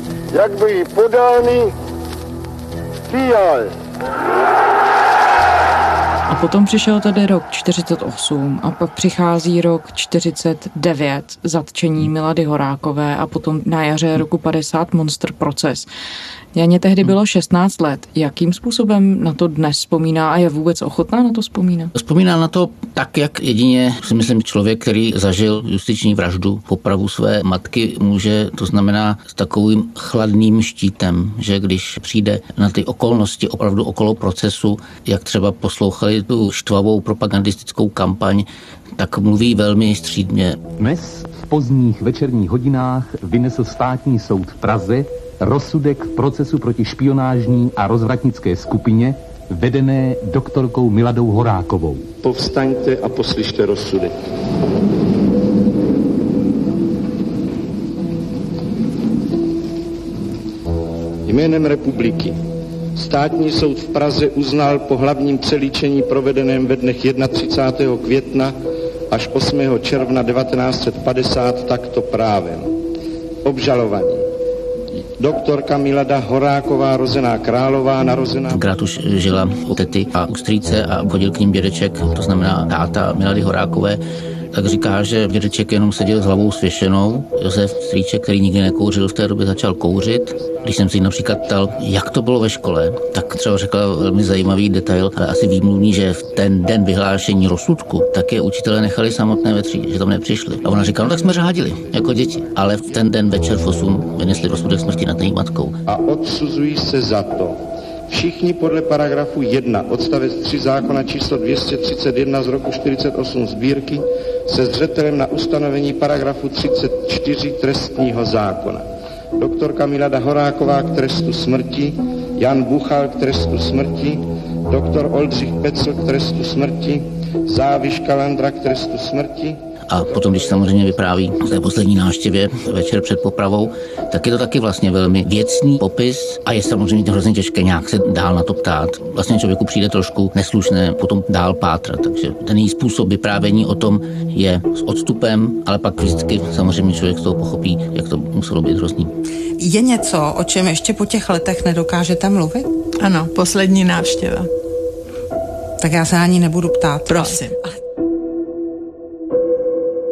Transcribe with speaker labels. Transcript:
Speaker 1: jak byly podány.
Speaker 2: A potom přišel tady rok 48 a pak přichází rok 49, zatčení Milady Horákové a potom na jaře roku 50 Monster proces. Janě tehdy bylo 16 let. Jakým způsobem na to dnes vzpomíná a je vůbec ochotná na to vzpomínat?
Speaker 3: Vzpomíná na to tak, jak jedině si myslím člověk, který zažil justiční vraždu, popravu své matky, může, to znamená s takovým chladným štítem, že když přijde na ty okolnosti opravdu okolo procesu, jak třeba poslouchali tu štvavou propagandistickou kampaň, tak mluví velmi střídně.
Speaker 4: Dnes v pozdních večerních hodinách vynesl státní soud v Praze rozsudek v procesu proti špionážní a rozvratnické skupině vedené doktorkou Miladou Horákovou.
Speaker 5: Povstaňte a poslyšte rozsudek. Jménem republiky Státní soud v Praze uznal po hlavním přelíčení provedeném ve dnech 31. května až 8. června 1950 takto právem. Obžalovaní doktorka Milada Horáková, rozená Králová, narozená...
Speaker 3: Tenkrát už žila u tety a u strýce a chodil k ním dědeček, to znamená táta Milady Horákové, tak říká, že dědeček jenom seděl s hlavou svěšenou. Josef Stříček, který nikdy nekouřil, v té době začal kouřit. Když jsem si ptal, ptal, jak to bylo ve škole, tak třeba řekla velmi zajímavý detail, ale asi výmluvný, že v ten den vyhlášení rozsudku, tak je učitelé nechali samotné ve třídě, že tam nepřišli. A ona říkala, no tak jsme řádili jako děti, ale v ten den večer v 8 vynesli rozsudek smrti nad její matkou.
Speaker 5: A odsuzují se za to, Všichni podle paragrafu 1 odstavec 3 zákona číslo 231 z roku 48 sbírky se zřetelem na ustanovení paragrafu 34 trestního zákona. Doktorka Milada Horáková k trestu smrti, Jan Buchal k trestu smrti, doktor Oldřich Pecl k trestu smrti, Záviš Kalandra k trestu smrti,
Speaker 3: a potom, když samozřejmě vypráví o té poslední návštěvě večer před popravou, tak je to taky vlastně velmi věcný popis a je samozřejmě hrozně těžké nějak se dál na to ptát. Vlastně člověku přijde trošku neslušné potom dál pátrat, takže ten její způsob vyprávění o tom je s odstupem, ale pak vždycky samozřejmě člověk z toho pochopí, jak to muselo být hrozný.
Speaker 6: Je něco, o čem ještě po těch letech nedokážete mluvit?
Speaker 7: Ano, poslední návštěva.
Speaker 6: Tak já se na ní nebudu ptát.
Speaker 7: Prosím.
Speaker 6: Ale...